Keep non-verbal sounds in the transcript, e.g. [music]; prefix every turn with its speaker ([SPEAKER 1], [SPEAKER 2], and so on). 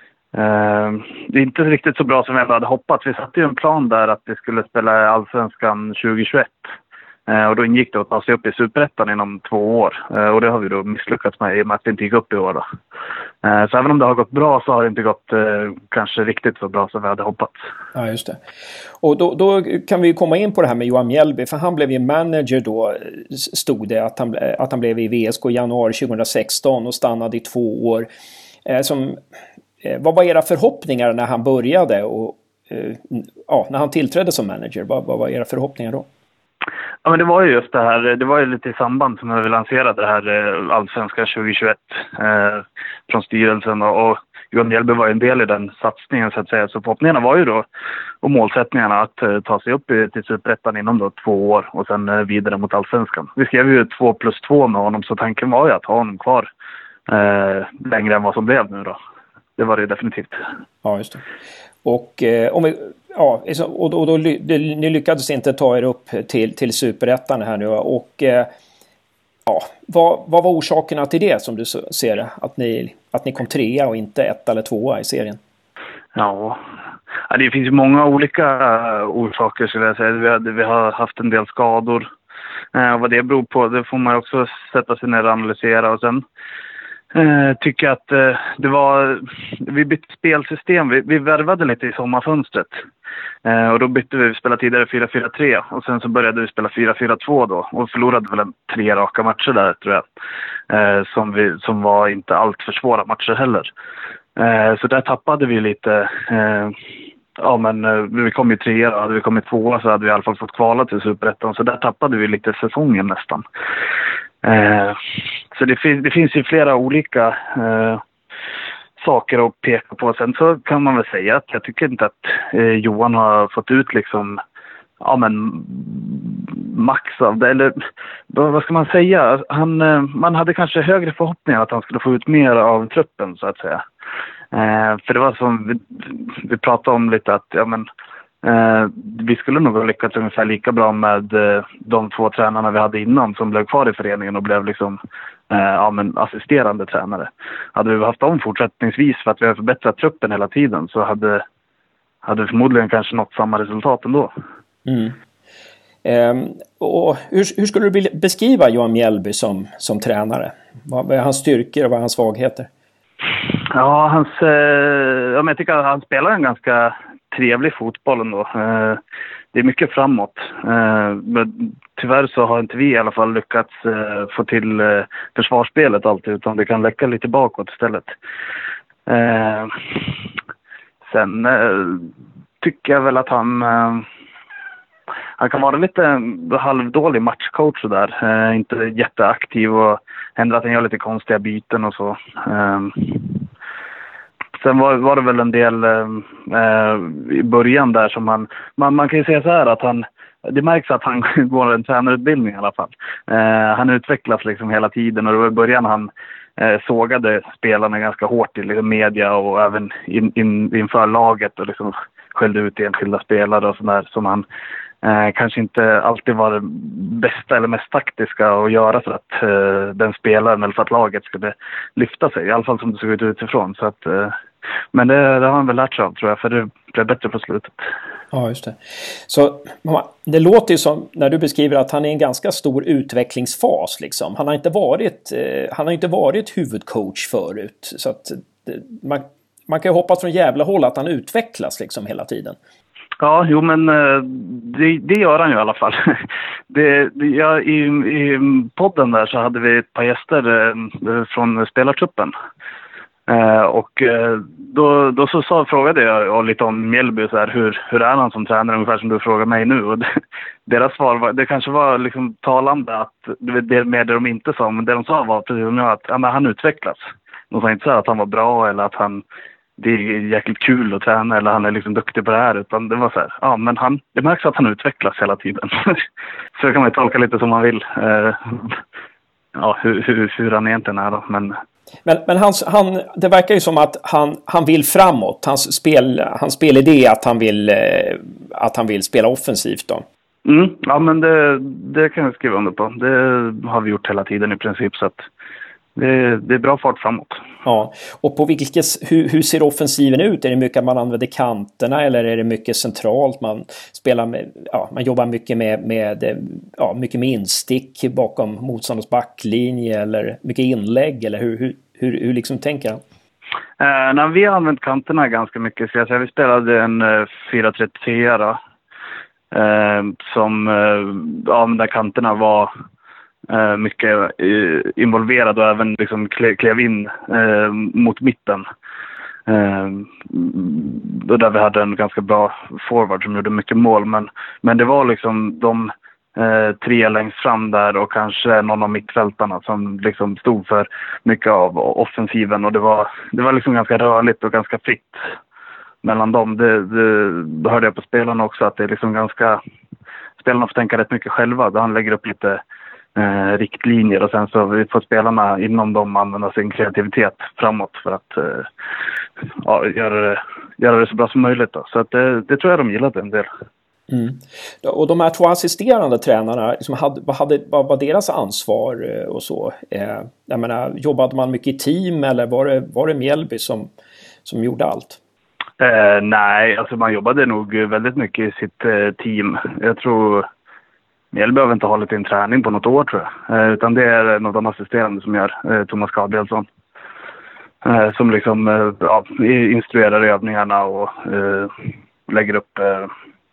[SPEAKER 1] eh, det är inte riktigt så bra som vi hade hoppats. Vi satte ju en plan där att vi skulle spela Allsvenskan 2021. Eh, och då ingick det att ta sig upp i Superettan inom två år. Eh, och det har vi då misslyckats med i och med att vi inte gick upp i år. Då. Eh, så även om det har gått bra så har det inte gått kanske riktigt så bra som vi hade hoppats.
[SPEAKER 2] Ja, just det. Och då, då kan vi komma in på det här med Johan Mjällby. För han blev ju manager då, stod det, att han, att han blev i VSK i januari 2016 och stannade i två år. Som, vad var era förhoppningar när han började och ja, när han tillträdde som manager? Vad, vad var era förhoppningar då?
[SPEAKER 1] Ja, men det var ju just det här, det var ju lite i samband som när vi lanserade det här eh, Allsvenskan 2021 eh, från styrelsen och, och Johan Mjällby var ju en del i den satsningen så att säga. Så förhoppningarna var ju då, och målsättningarna att eh, ta sig upp till Superettan inom då två år och sen eh, vidare mot Allsvenskan. Vi skrev ju två plus två med honom så tanken var ju att ha honom kvar eh, längre än vad som blev nu då. Det var det definitivt.
[SPEAKER 2] Ja, just det. Och eh, om vi ja, och då, och då, ni lyckades inte ta er upp till, till superettan här nu och eh, ja, vad, vad var orsakerna till det som du ser det? Att ni, att ni kom trea och inte ett eller tvåa i serien?
[SPEAKER 1] Ja, ja det finns ju många olika eh, orsaker skulle jag säga. Vi, hade, vi har haft en del skador. Eh, vad det beror på, det får man också sätta sig ner och analysera. Och sen Eh, tycker att eh, det var... Vi bytte spelsystem. Vi, vi värvade lite i sommarfönstret. Eh, och då bytte vi. Vi spelade tidigare 4-4-3 och sen så började vi spela 4-4-2 då och förlorade väl en tre raka matcher där tror jag. Eh, som, vi, som var inte allt för svåra matcher heller. Eh, så där tappade vi lite. Eh, ja men eh, vi kom ju trea Hade vi kommit tvåa så hade vi i alla fall fått kvala till Superettan. Så där tappade vi lite säsongen nästan. Eh, så det, fin det, finns ju flera olika eh, saker att peka på. Sen så kan man väl säga att jag tycker inte att eh, Johan har fått ut liksom ja men max av det. Eller vad ska man säga? Han, eh, man hade kanske högre förhoppningar att han skulle få ut mer av truppen så att säga. Eh, för det var som vi, vi pratade om lite att ja men Eh, vi skulle nog ha lyckats ungefär lika bra med eh, de två tränarna vi hade innan som blev kvar i föreningen och blev liksom, eh, ja, men assisterande tränare. Hade vi haft dem fortsättningsvis för att vi har förbättrat truppen hela tiden så hade, hade vi förmodligen kanske nått samma resultat ändå. Mm.
[SPEAKER 2] Um, och hur, hur, skulle du beskriva Johan Mjällby som, som tränare? Vad är hans styrkor och vad är hans svagheter?
[SPEAKER 1] Ja, hans, eh, jag tycker att han spelar en ganska trevlig fotboll ändå. Eh, det är mycket framåt. Eh, men tyvärr så har inte vi i alla fall lyckats eh, få till försvarsspelet alltid utan det kan läcka lite bakåt istället. Sen tycker jag väl att han han kan vara lite halvdålig matchcoach sådär. inte jätteaktiv och händer att han gör lite konstiga byten och så. Sen var, var det väl en del eh, eh, i början där som han... Man, man kan ju säga så här att han... Det märks att han [laughs] går en tränarutbildning i alla fall. Eh, han utvecklas liksom hela tiden och det var i början han eh, sågade spelarna ganska hårt i liksom media och även in, in, inför laget och liksom skällde ut enskilda spelare och sådär som han eh, kanske inte alltid var det bästa eller mest taktiska att göra för att eh, den spelaren eller för att laget skulle lyfta sig. I alla fall som det såg ut utifrån. Så att, eh, men det, det har han väl lärt sig av tror jag, för det blev bättre på slutet.
[SPEAKER 2] Ja, just det. Så det låter ju som, när du beskriver att han är i en ganska stor utvecklingsfas liksom. Han har inte varit, eh, han har inte varit huvudcoach förut. Så att man, man kan ju hoppas från jävla håll att han utvecklas liksom hela tiden.
[SPEAKER 1] Ja, jo men eh, det, det gör han ju i alla fall. [laughs] Det, det, ja, i, I podden där så hade vi ett par gäster eh, från spelartruppen. Eh, och eh, då, då så sa, frågade jag lite om Mjällby, så här, hur, hur är han som tränare, ungefär som du frågar mig nu. Och [laughs] det, deras svar var, det kanske var liksom talande att, det mer det de inte sa, men det de sa var precis som jag, att ja, men han utvecklas. De sa inte så att han var bra eller att han det är jäkligt kul att träna eller han är liksom duktig på det här. Utan det var så här, ja men han, det märks att han utvecklas hela tiden. [laughs] så det kan man ju tolka lite som man vill. Eh, [laughs] ja, hur, hur, hur han egentligen är då. Men,
[SPEAKER 2] men, men hans, han, det verkar ju som att han, han vill framåt. Hans, spel, hans spelidé är att han vill, eh, att han vill spela offensivt då.
[SPEAKER 1] Mm, ja men det, det kan jag skriva under på. Det har vi gjort hela tiden i princip. Så att det, det är bra fart framåt.
[SPEAKER 2] Ja, och på vilket, hur, hur ser offensiven ut? Är det mycket att man använder kanterna eller är det mycket centralt? Man spelar med, ja, man jobbar mycket med, med, ja, mycket med instick bakom motståndarens backlinje eller mycket inlägg eller hur, hur, hur, hur liksom tänker han?
[SPEAKER 1] Eh, när vi har använt kanterna ganska mycket, ska jag säga. Vi spelade en eh, 4-3-3 då. Eh, som, eh, ja, där kanterna var Eh, mycket eh, involverad och även liksom klev in eh, mot mitten. Eh, där vi hade en ganska bra forward som gjorde mycket mål. Men, men det var liksom de eh, tre längst fram där och kanske någon av mittfältarna som liksom stod för mycket av offensiven. Och det var, det var liksom ganska rörligt och ganska fritt mellan dem. Det, det, det hörde jag på spelarna också att det är liksom ganska... Spelarna får tänka rätt mycket själva. Han lägger upp lite eh, riktlinjer och sen så får spelarna inom dem använda sin kreativitet framåt för att eh, ja, göra, det, göra det så bra som möjligt. Då. Så att det, det tror jag de gillade en del.
[SPEAKER 2] Mm. Och de här två assisterande tränarna, liksom hade, vad, hade, vad var deras ansvar eh, och så? Eh, jag menar, jobbade man mycket i team eller var det, var det Mjällby som, som gjorde allt?
[SPEAKER 1] Eh, nej, alltså man jobbade nog väldigt mycket i sitt eh, team. Jag tror Mjällby behöver inte hållit in träning på något år tror jag. Eh, utan det är något av de assisterande som gör, eh, Thomas Gabrielsson. Eh, som liksom eh, ja, instruerar övningarna och eh, lägger upp eh,